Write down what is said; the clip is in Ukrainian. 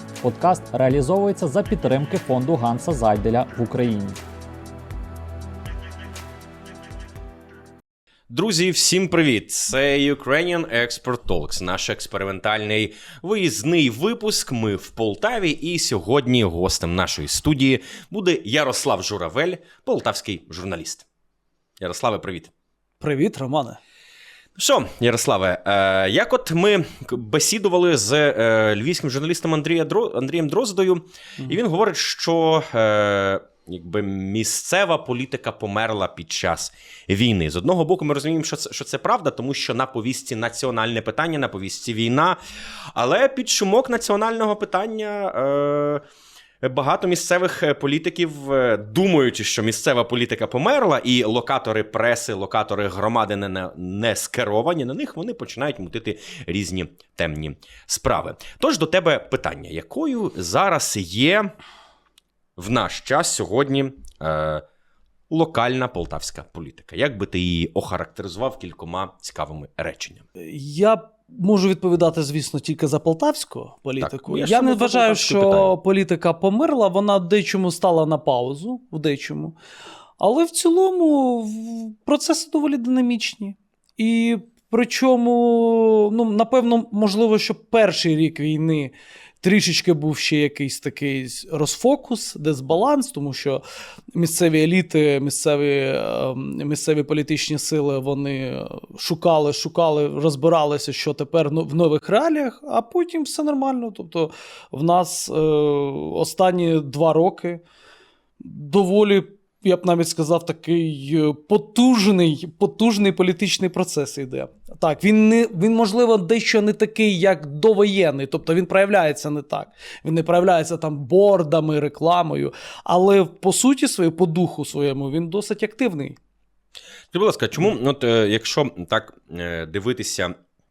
Подкаст реалізовується за підтримки фонду Ганса Зайделя в Україні. Друзі, всім привіт! Це Ukrainian Expert Talks, наш експериментальний виїзний випуск. Ми в Полтаві, і сьогодні гостем нашої студії буде Ярослав Журавель, полтавський журналіст. Ярославе, привіт. Привіт, Романе. Що, Ярославе, е, як от ми бесідували з е, львівським журналістом Андрія Дро, Андрієм Дроздою, і він говорить, що е, якби місцева політика померла під час війни. З одного боку, ми розуміємо, що це, що це правда, тому що на повістці національне питання, на повістці війна. Але під шумок національного питання. Е, Багато місцевих е, політиків, е, думаючи, що місцева політика померла, і локатори преси, локатори громади не, не, скеровані на них, вони починають мутити різні темні справи. Тож до тебе питання: якою зараз є в наш час сьогодні е, локальна полтавська політика? Як би ти її охарактеризував кількома цікавими реченнями? Я можу відповідати, звісно, тільки за полтавську політику. Так, я я не вважаю, що питаю. політика померла, вона в дечому стала на паузу, в дечому. Але в цілому процеси доволі динамічні. І причому, ну, напевно, можливо, що перший рік війни трішечки був ще якийсь такий розфокус, дисбаланс, тому що місцеві еліти, місцеві, е, місцеві політичні сили вони шукали, шукали, розбиралися, що тепер ну, в нових реаліях, а потім все нормально. Тобто, в нас е, останні два роки доволі. Я б навіть сказав, такий е, потужний, потужний політичний процес йде. Так, він не він, можливо, дещо не такий, як довоєнний, тобто він проявляється не так. Він не проявляється там бордами, рекламою, але по суті своєї, по духу своєму, він досить активний. Скажи, будь ласка, чому, от, е, якщо так е, дивитися